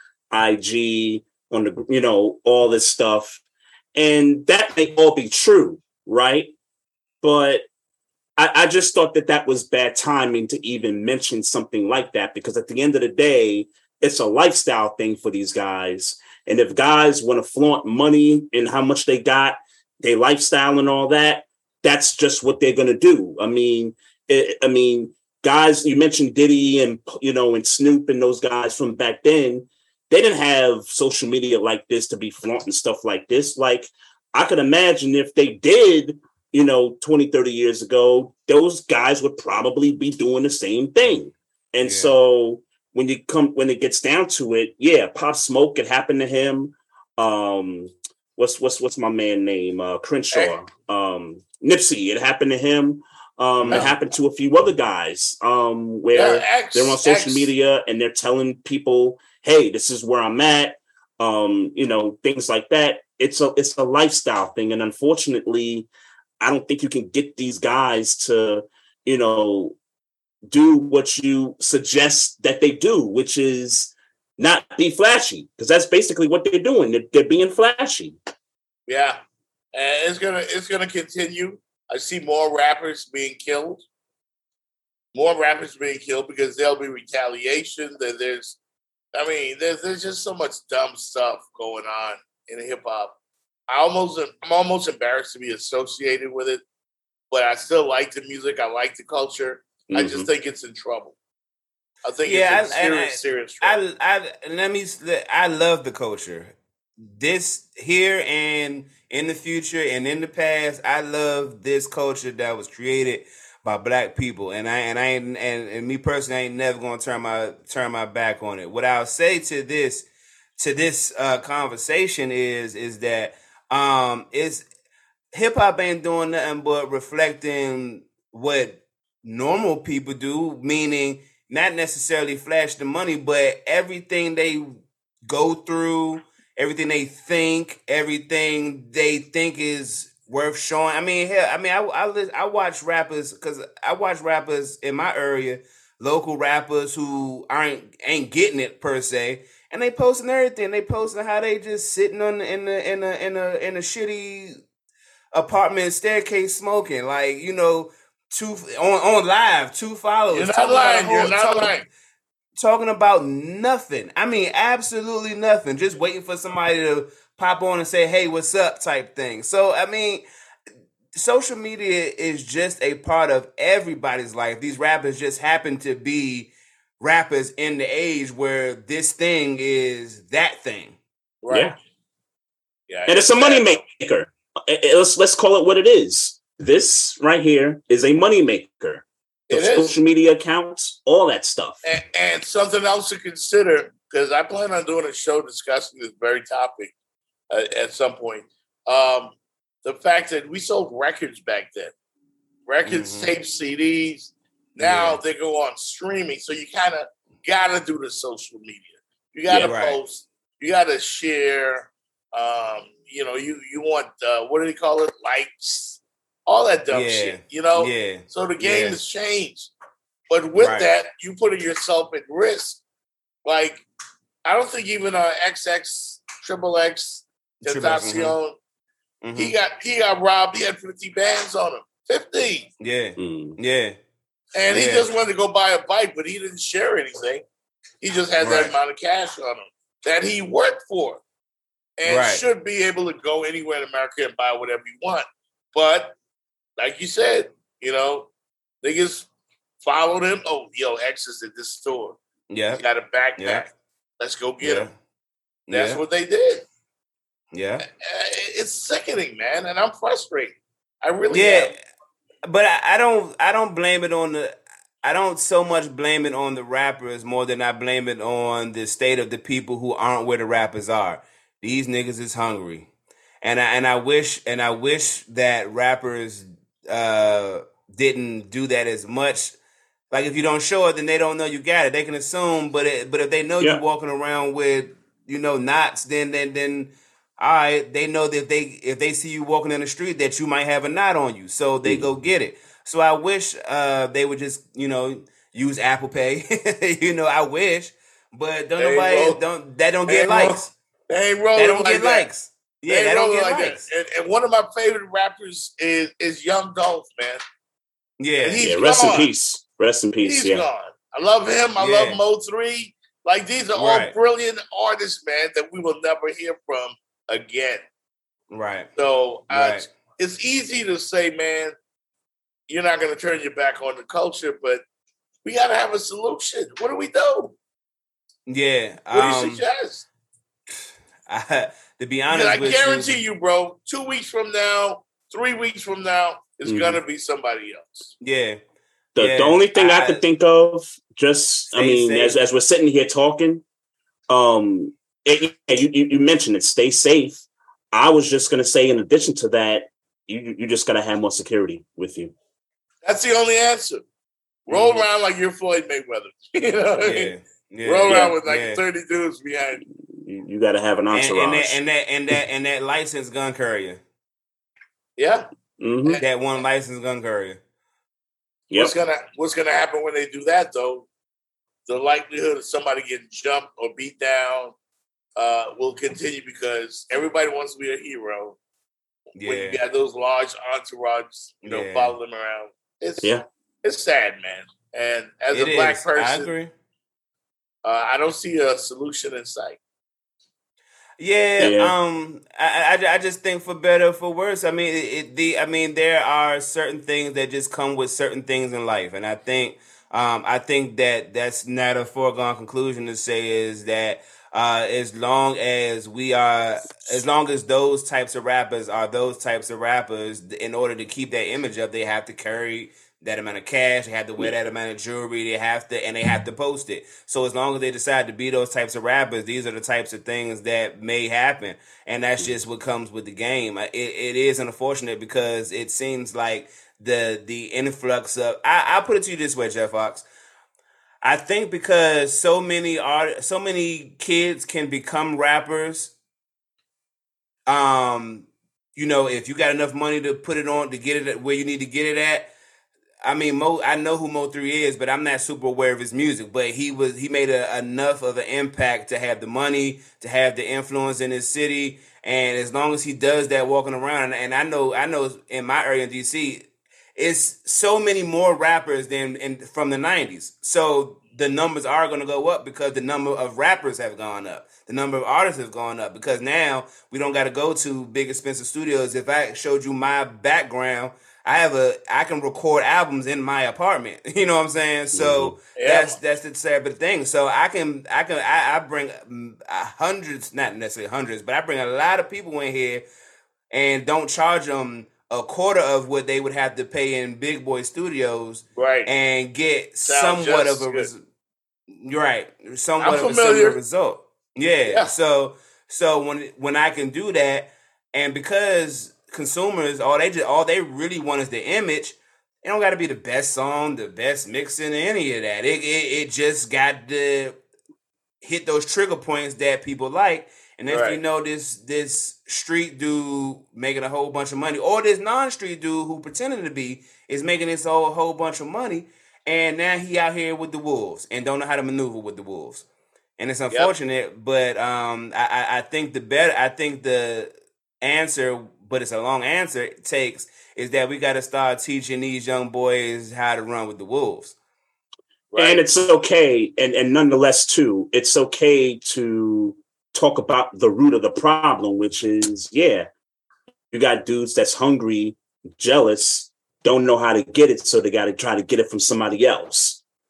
IG, on the you know all this stuff, and that may all be true, right? But I, I just thought that that was bad timing to even mention something like that because at the end of the day, it's a lifestyle thing for these guys. And if guys want to flaunt money and how much they got, their lifestyle and all that, that's just what they're going to do. I mean, it, I mean, guys, you mentioned Diddy and you know and Snoop and those guys from back then. They didn't have social media like this to be flaunting stuff like this. Like I could imagine if they did, you know, 20, 30 years ago, those guys would probably be doing the same thing. And Yeah. so when you come when it gets down to it, yeah, Pop Smoke, it happened to him. Um, what's what's what's my man name? Uh Crenshaw. Um Nipsey, it happened to him. Um, it happened to a few other guys um where X, they're on social X. media and they're telling people, "Hey, this is where I'm at." Um, you know, things like that. It's a it's a lifestyle thing, and unfortunately, I don't think you can get these guys to, you know, do what you suggest that they do, which is not be flashy, because that's basically what they're doing. They're, they're being flashy. Yeah, and it's gonna it's gonna continue. I see more rappers being killed, more rappers being killed because there'll be retaliation. That there's, I mean, there's there's just so much dumb stuff going on in hip hop. I almost I'm almost embarrassed to be associated with it, but I still like the music. I like the culture. I Mhm. just think it's in trouble. I think Yeah, it's in I- and serious, I- serious trouble. I, I let me. s- I love the culture. This here and in the future and in the past, I love this culture that was created by black people, and I and I and, and me personally, I ain't never gonna turn my turn my back on it. What I'll say to this to this uh, conversation is is that um it's hip hop ain't doing nothing but reflecting what normal people do, meaning not necessarily flash the money, but everything they go through, everything they think, everything they think is worth showing. I mean, hell, I mean, I I, I watch rappers because I watch rappers in my area, local rappers who aren't ain't getting it per se, and they posting everything. They posting how they just sitting on the, in the in a in a in a shitty apartment staircase smoking, like you know, two on on live, two followers. You're not lying. You're not talking- lying. talking about nothing. I mean, absolutely nothing. Just waiting for somebody to pop on and say, "Hey, what's up?" type thing. So, I mean, social media is just a part of everybody's life. These rappers just happen to be rappers in the age where this thing is that thing. Right. Yeah. Yeah. and it's a money maker. Let's let's call it what it is. This right here is a money maker. The It is. social media accounts, all that stuff. And, and something else to consider, because I plan on doing a show discussing this very topic uh, at some point. Um, the fact that we sold records back then, records, Mhm. tapes, CDs. Now Yeah. they go on streaming, so you kind of gotta do the social media. You gotta Yeah, right. post. You gotta share. Um, you know, you you want uh, what do they call it? Likes, all that dumb Yeah. shit. You know, yeah. so the game Yeah. has changed. But with Right. that, you putting yourself at risk. Like, I don't think even uh, XX, Triple X, Triple X, Tentacion, Mhm. he got he got robbed. He had 50 bands on him. 50. Yeah. Mm. Yeah. And he just wanted to go buy a bike, but he didn't share anything. He just had Right. that amount of cash on him that he worked for. And Right. should be able to go anywhere in America and buy whatever you want. But like you said, you know, they just followed him. Oh, yo, X is at this store. Yeah. He got a backpack. Yeah. Let's go get Yeah. him. That's yeah. what they did. yeah. It's sickening, man, and I'm frustrated. I really Yeah, am. But I, I don't I don't blame it on the I don't so much blame it on the rappers more than I blame it on the state of the people who aren't where the rappers are. These niggas is hungry, and I and I wish and I wish that rappers uh, didn't do that as much. Like if you don't show it, then they don't know you got it. They can assume, but it, but if they know Yeah. you're walking around with you know knots, then then then all right, they know that they if they see you walking in the street that you might have a knot on you, so they go get it. So I wish uh, they would just you know use Apple Pay. you know, I wish, but don't They ain't nobody roll- don't that don't they get ain't roll- likes. They ain't rolling They don't like get that. likes. They Yeah, they don't get like likes. that. And, and one of my favorite rappers is is Young Dolph, man. Yeah, He's yeah, rest in peace. Rest in peace. He's yeah. gone. I love him. I Yeah. love Mo Three. Like these are all Right. brilliant artists, man, that we will never hear from again. right, So uh, right. it's easy to say, man, you're not going to turn your back on the culture, but we got to have a solution. What do we do? Yeah. What do you Um, suggest? I, to be Because honest I with guarantee you, bro, two weeks from now, three weeks from now, it's Mhm. going to be somebody else. yeah, The, Yeah, the only thing I, I- could think of, just I mean, as as we're sitting here talking, um, it, yeah, you, you you mentioned it. Stay safe. I was just gonna say, in addition to that, you you just gotta have more security with you. That's the only answer. Roll Mhm. around like you're Floyd Mayweather. you know what I mean? yeah, yeah. Roll Yeah, around with like yeah. 30 dudes behind you. You, you gotta have an And, entourage. and that and that and that and that licensed gun carrier, Yeah. Mhm. that one licensed gun carrier. Yep. What's gonna What's gonna happen when they do that though? The likelihood of somebody getting jumped or beat down uh, will continue because everybody wants to be a hero. When you got those large entourages, you know, Yeah. follow them around. It's Yeah. it's sad, man. And as it a black is. I person, agree. uh, I don't see a solution in sight. Yeah, Yeah. um, I, I, I just think for better or for worse. I mean, it, it, the I mean, there are certain things that just come with certain things in life, and I think, um, I think that that's not a foregone conclusion to say is that uh, as long as we are, as long as those types of rappers are those types of rappers, in order to keep that image up, they have to carry that amount of cash, they have to wear that amount of jewelry, they have to, and they have to post it. So as long as they decide to be those types of rappers, these are the types of things that may happen, and that's just what comes with the game. It, it is unfortunate because it seems like the the influx of I I put it to you this way, Jeff Fox. I think because so many art, so many kids can become rappers. Um, you know, if you got enough money to put it on to get it where you need to get it at. I mean, Mo. I know who Mo Three is, but I'm not super aware of his music. But he was he made a, enough of an impact to have the money, to have the influence in his city, and as long as he does that, walking around, and I know I know in my area in DC, it's so many more rappers than in, from the 90s. So the numbers are going to go up because the number of rappers have gone up. The number of artists have gone up because now we don't got to go to big expensive studios. If I showed you my background, I have a I can record albums in my apartment. You know what I'm saying? So Yeah. that's that's the sad but thing. So I can I can I, I bring mm, hundreds, not necessarily hundreds, but I bring a lot of people in here and don't charge them a quarter of what they would have to pay in big boy studios Right. and get somewhat of a result. right somewhat of a similar result yeah. Yeah. so so when when i can do that and because consumers all they just all they really want is the image it don't got to be the best song the best mixing any of that it, it, it just got to hit those trigger points that people like and if you know this this street dude making a whole bunch of money or this non-street dude who pretending to be is making this whole whole bunch of money and now he out here with the wolves and don't know how to maneuver with the wolves. And it's unfortunate but um I, I i think the better i think the answer but it's a long answer it takes is that we got to start teaching these young boys how to run with the wolves. Right. And it's okay, and, and nonetheless, too, it's okay to talk about the root of the problem, which is, yeah, you got dudes that's hungry, jealous, don't know how to get it, so they got to try to get it from somebody else.